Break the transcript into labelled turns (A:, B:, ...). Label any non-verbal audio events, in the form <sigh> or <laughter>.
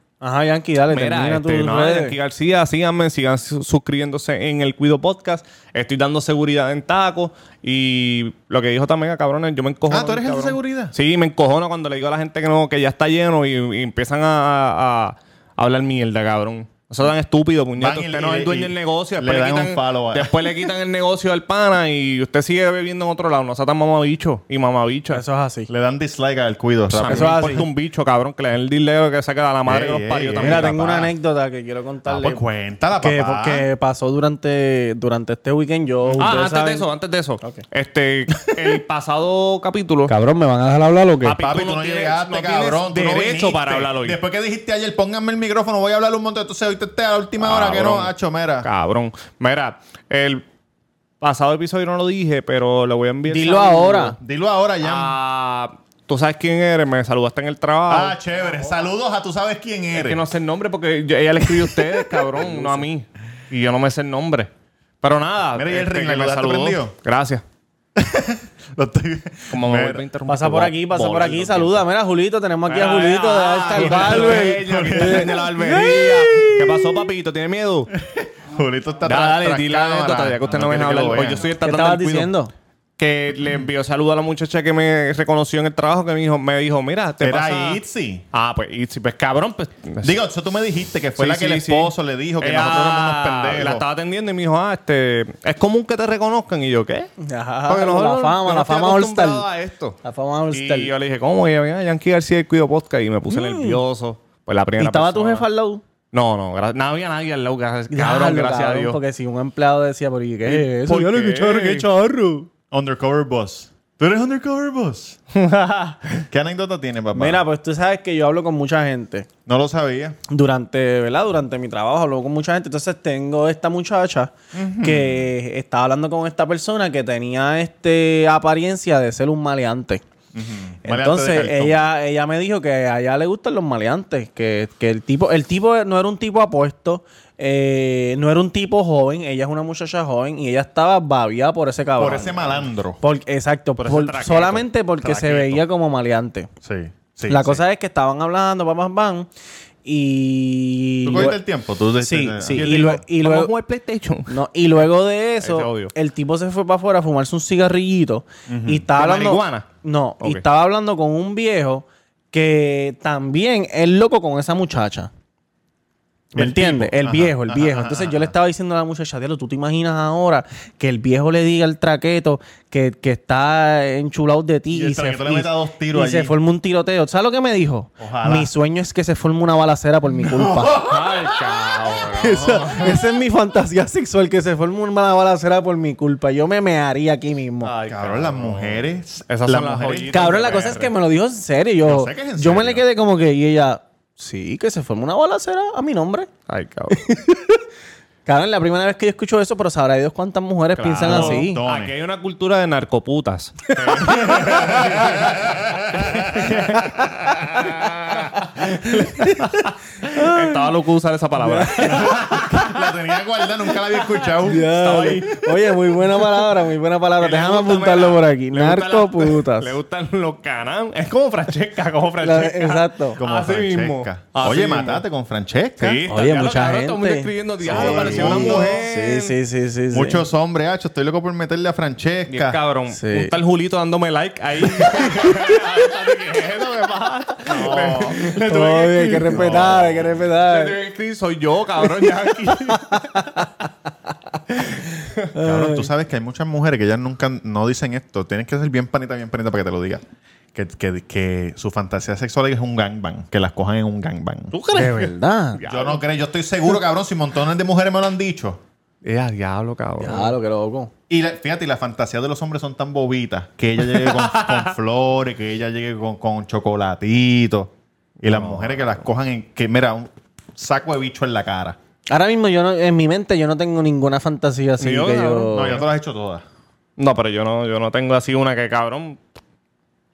A: Ajá, Yankee, dale,
B: Mira,
A: termina
B: este,
A: tus
B: no,
A: redes.
B: Yankee García, síganme, sigan su- suscribiéndose en el Cuido Podcast. Estoy dando seguridad en tacos. Y lo que dijo también a cabrones, yo me encojono.
C: Ah, ¿tú eres el de
B: cabrón.
C: seguridad?
B: Sí, me encojono cuando le digo a la gente que no, que ya está lleno y, y empiezan a, a- a hablar mierda, cabrón. Eso es tan estúpido, puñeto.
C: Van y
B: Usted
C: le-
B: no es el dueño
C: y
B: del negocio.
C: le
B: Después le,
C: dan un
B: quitan,
C: follow eh. a-
B: después le quitan el negocio al pana y usted sigue bebiendo en otro lado. No sea tan mamabicho y mamabicha.
A: Eso es así.
C: Le dan dislike al cuido.
B: O sea, a mí
C: rápido.
A: Eso
B: me
A: es
B: importa
A: así.
B: un bicho, cabrón, que le den el dinero que saca a la
C: Ey,
B: madre que los parió
C: ey,
B: también.
A: Mira,
C: Mira,
A: tengo
C: papá.
A: una anécdota que quiero
C: Ah,
A: contarle.
C: pues cuéntala, papá.
A: que, que pasó durante, durante este weekend. Yo,
B: Ah,
A: ustedes
B: antes
A: saben-
B: de eso, antes de eso. Este, el pasado capítulo.
A: Cabrón, ¿me van a dejar hablar o qué?
B: Papi,
C: Papi, tú no,
B: tienes-
C: llegaste,
B: no tienes
C: cabrón. tú no
B: derecho
C: viniste.
B: para hablar hoy.
C: Después que dijiste ayer, pónganme el micrófono, voy a hablar un montón. Entonces, hoy te te a la última hora que no,
B: Ah,
C: ah,
B: Cabrón.
C: hacho, mera.
B: Cabrón. Mira, el pasado episodio no lo dije, pero le voy a enviar.
A: Dilo
B: saludo
A: ahora.
C: Dilo ahora,
B: Ah,
C: ya.
B: a- tú sabes quién eres, me saludaste en el trabajo.
C: Ah, chévere. Saludos a tú sabes quién
B: es
C: eres.
B: que no sé el nombre porque yo- ella le escribió a
C: <laughs>
B: ustedes, cabrón, no a mí. Y yo no me sé el nombre. Pero nada.
C: Mira, y el
B: este,
C: ring,
B: que
C: ¿lo
B: me
C: dejaste
B: saludó.
C: prendido?
B: Gracias.
C: <laughs> Lo estoy-
B: Como me
C: Mira,
B: vuelve a interrumpir,
A: Pasa por
B: voy a
A: aquí, pasa por
B: volar
A: aquí.
B: los
A: Saluda. Mira, Julito, tenemos aquí a Eh,
B: Ah,
A: Julito de Alta
B: Julito
A: Barber.
B: Bello, que está en la barbería. ¿Qué pasó, papito? ¿Tiene miedo?
C: Julito está
B: Dale,
C: tras-
B: dale,
C: tras
B: dile la
C: cámara.
B: anécdota, ya que usted no, me
C: quiere
B: deja
C: que lo
B: hablar. Pues
C: vean.
B: yo soy el
A: ¿Qué
B: tatán
A: estabas
B: del cuido.
A: diciendo?
B: Que le envió saludo a la muchacha que me reconoció en el trabajo, que me dijo, me dijo mira, te
C: Era
B: pasa...
C: Itzy.
B: Ah, pues, y, si- pues cabrón, pues...
C: Digo, eso tú me dijiste que fue
B: Sí,
C: la que el
B: sí, sí.
C: esposo le dijo que
B: Ella
C: nosotros éramos unos
B: La
C: pendejos.
B: estaba atendiendo y me dijo, ah, este... Es común que te reconozcan. Y yo, ¿qué?
A: Ajá,
B: Porque
A: la
B: nosotros-
A: fama,
B: yo no
A: la
B: estoy
A: fama All Star.
B: acostumbrado a esto.
A: La fama All Star.
B: Y yo le dije, ¿cómo? Y ella, mira, Yankee García del Cuido Podcast. Y me puse nervioso. Pues la primera
A: Mm. ¿Y estaba tu
B: persona.
A: jefa al lado?
B: No, no, gra- no había nadie al lado, gra- cabrón,
A: Diablo,
B: gracias a
A: cabrón,
B: Dios.
A: Porque si un empleado decía, ¿por qué es eso?
B: por
A: Diablo,
B: qué?
A: charro.
C: Undercover Boss. ¿Tú eres Undercover Boss?
B: <laughs>
C: ¿Qué anécdota tiene, papá?
A: Mira, pues tú sabes que yo hablo con mucha gente.
C: no lo sabía.
A: durante, ¿verdad? Durante mi trabajo hablo con mucha gente. Entonces tengo esta muchacha que estaba hablando con esta persona que tenía este apariencia de ser un maleante.
C: Maleante de
A: Entonces
C: cartón.
A: ella, ella me dijo que a ella le gustan los maleantes, que, que el tipo, el tipo no era un tipo apuesto, eh, no era un tipo joven, ella es una muchacha joven y ella estaba babiada por ese cabrón.
C: Por ese malandro.
A: Por- exacto,
B: ese
A: por-
B: traqueto.
A: solamente porque se
C: Traqueto.
A: veía como maleante.
C: Sí. sí
A: La
C: sí.
A: cosa es que estaban hablando, pam, pam, pam. Y.
C: ¿Tú cogiste el tiempo? ¿Tú te-
A: Sí,
C: te-
A: sí.
C: Yo
A: Y,
C: te-
A: lue- y
B: Vamos a
A: luego.
B: jugar
C: <laughs>
A: <laughs>
B: PlayStation.
A: No, y luego de
B: Ese
A: eso,
B: odio.
A: el tipo se fue para afuera a fumarse un cigarrillito. Y estaba
B: ¿De
A: hablando.
B: marihuana?
A: No,
B: Ok.
A: y estaba hablando con un viejo que también es loco con esa muchacha. ¿Me
C: El
A: entiendes?
C: tipo.
A: El
C: Ajá,
A: viejo, el
C: ajá,
A: viejo.
C: ajá,
A: Entonces
C: ajá.
A: yo le estaba diciendo a la muchacha, diablo, ¿tú te imaginas ahora que el viejo le diga al traqueto que, que está enchulado de ti
C: Y
A: y,
C: el
A: se,
C: traqueto le
A: y-
C: meta dos tiros
A: y se
C: allí.
A: forma un tiroteo? ¿Sabes lo que me dijo?
C: Ojalá.
A: Mi sueño es que se forme una balacera por
C: <laughs>
A: mi culpa.
B: Ay,
A: <laughs>
B: cabrón. Ah.
A: esa, esa es mi fantasía sexual, que se forme una balacera por mi culpa. Yo me mearía aquí mismo.
B: Ay,
C: Cabrón, las mujeres.
B: Esas
C: las
B: son las
C: mujeres-
B: joyitas.
A: Cabrón, la cosa es que me lo dijo en serio. Yo,
C: Yo sé que es en
A: yo me le
C: serio.
A: quedé como que, y ella, sí, que se forme una balacera a mi nombre.
B: Ay, cabrón.
A: Cabrón, la primera vez que yo escucho eso, pero sabrá Dios cuántas mujeres <laughs> piensan
B: Claro.
A: así.
C: No. Dones.
B: Aquí hay una cultura de
A: <laughs>
B: narcoputas. <laughs> Estaba loco de usar esa
A: <laughs>
B: palabra.
C: la tenía guardada, nunca la había escuchado.
A: Ya, Oye, muy buena palabra, muy buena palabra. Déjame apuntarlo por aquí.
B: <laughs>
A: Narcoputas.
B: Le gustan los canan. Es como Francesca, como
A: La-
B: Francesca.
A: exacto.
C: Como
B: Así
C: Francesca.
B: mismo. Así
C: Oye,
B: mismo.
C: matate con Francesca.
B: Sí, está-
A: Oye,
B: diablo,
A: mucha
B: cabrón, Todo el mundo
A: gente.
B: escribiendo,
C: Sí,
B: diablo, parecía una
C: mundo.
B: mujer.
A: Sí, sí, sí, sí. sí.
C: Muchos hombres, hacho. Estoy loco por meterle a Francesca.
B: Bien, cabrón.
A: Sí.
B: Un tal Julito dándome like
A: <laughs>
B: ahí. <laughs> Le tuve que
A: Oye, hay que
B: escribir.
A: respetar, hay que
B: Le
A: respetar.
B: tuve que escribir, Soy yo, cabrón, ya aquí.
C: <laughs> Cabrón, tú sabes que hay muchas mujeres que ya nunca no dicen esto. Tienes que ser bien panita, bien panita para que te lo diga. Que, que- que su fantasía sexual es un gangbang. Que las cojan en un gangbang.
A: De verdad.
C: Yo no creo. Yo estoy seguro, cabrón, si montones de mujeres me lo han dicho.
B: Ea, diablo, cabrón.
A: Claro, qué loco.
C: Y la- fíjate, y las fantasías de los hombres son tan bobitas que ella llegue
B: <laughs>
C: con, con flores, que ella llegue con, con chocolatitos. Y las mujeres que las cojan en que, mira, un saco de bicho en la cara.
A: Ahora mismo yo no, en mi mente yo no tengo ninguna fantasía así
B: Ni yo,
A: que
B: cabrón.
A: yo.
C: No, ya te las has hecho todas.
B: No, pero yo no, yo no tengo así una que, cabrón.